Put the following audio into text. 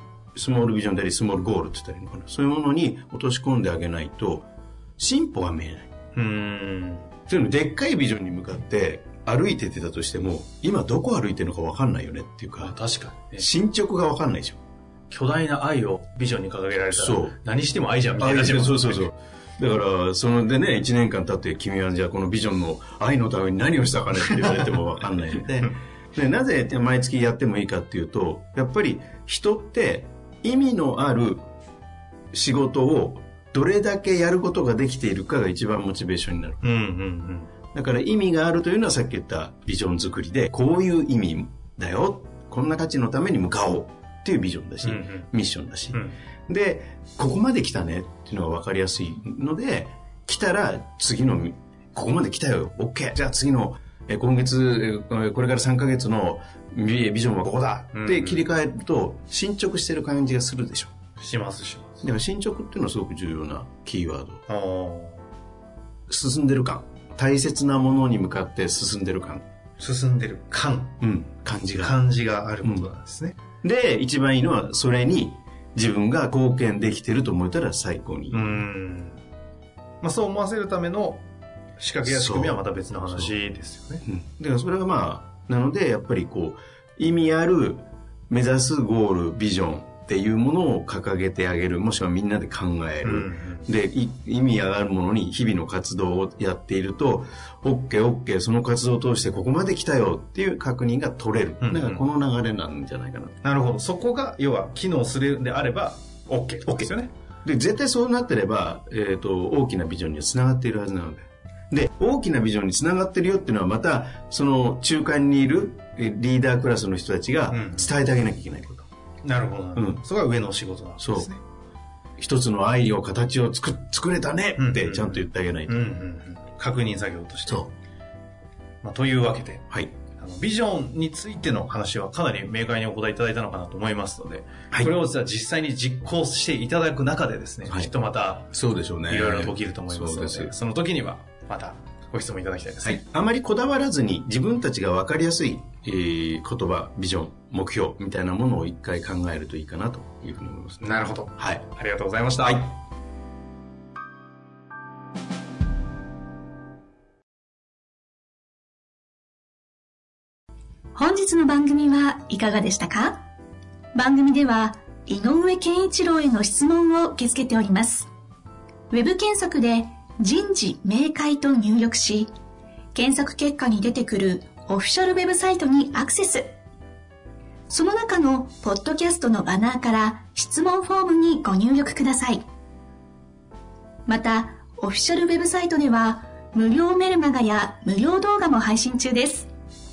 スモールビジョンであり、スモールゴールって言ったらいいのかな。そういうものに落とし込んであげないと、進歩が見えない。うーんそういうの、でっかいビジョンに向かって歩いててたとしても、今どこ歩いてるのか分かんないよねっていうあか、確かにね進捗が分かんないでしょ。巨大な愛をビジョンに掲げられたらそう何しても愛じゃんみたいなっちゃいますそうそうそう。だから、そのでね、1年間経って君はじゃあこのビジョンの愛のために何をしたかねって言われてもわかんないので、でなぜ毎月やってもいいかっていうと、やっぱり人って意味のある仕事をどれだけやることができているかが一番モチベーションになる。うんうんうんだから意味があるというのはさっき言ったビジョン作りで、こういう意味だよ。こんな価値のために向かおうっていうビジョンだし、うんうんミッションだし。うんで、ここまで来たねっていうのが分かりやすいので、来たら次の、ここまで来たよ、OK。じゃあ次のえ今月、えこれから3ヶ月のビビジョンはここだって切り替えると、進捗してる感じがするでしょ。しますします。だから進捗っていうのはすごく重要なキーワード。お進んでる感。大切なものに向かって進んでる感。進んでる感、うん。感じが。感じがあることなんですね。で、一番いいのは、それに自分が貢献できてると思えたら最高に。うーん。まあそう思わせるための仕掛けや仕組みはまた別の話ですよね。うん。だからそれはまあ、なので、やっぱりこう、意味ある目指すゴール、ビジョンっていうものを掲げてあげる、もしくはみんなで考える。うんで、い意味あるものに日々の活動をやっていると、OK、OK、その活動を通してここまで来たよっていう確認が取れる。うんだからこの流れなんじゃないかな。なるほど。そこが、要は、機能するんであれば、OK ですよね。で、絶対そうなってれば、えっ、と、大きなビジョンにはつながっているはずなので。で、大きなビジョンにつながってるよっていうのはまた、その中間にいるえリーダークラスの人たちがうん伝えてあげなきゃいけないこと。なるほど。うんそこが上のお仕事なんですね。一つの愛を、形を作作れたねうんってちゃんと言ってあげないと。うんうんうん。確認作業として。そう。まあ、というわけで、はい。あのビジョンについての話はかなり明快にお答えいただいたのかなと思いますので、はいこれを実際に実行していただく中でですね、はいきっとまたそうでしょうね。いろいろ起きると思いますので、そうですその時にはまたご質問いただきたいですね。はい。あまりこだわらずに自分たちが分かりやすい、えー言葉、ビジョン、目標みたいなものを一回考えるといいかなというふうに思いますね。なるほど。はい。ありがとうございました。はい本日の番組はいかがでしたか？番組では井上健一郎への質問を受け付けております。ウェブ検索で人事明快と入力し、検索結果に出てくるオフィシャルウェブサイトにアクセス。その中のポッドキャストのバナーから質問フォームにご入力ください。また、オフィシャルウェブサイトでは無料メルマガや無料動画も配信中です。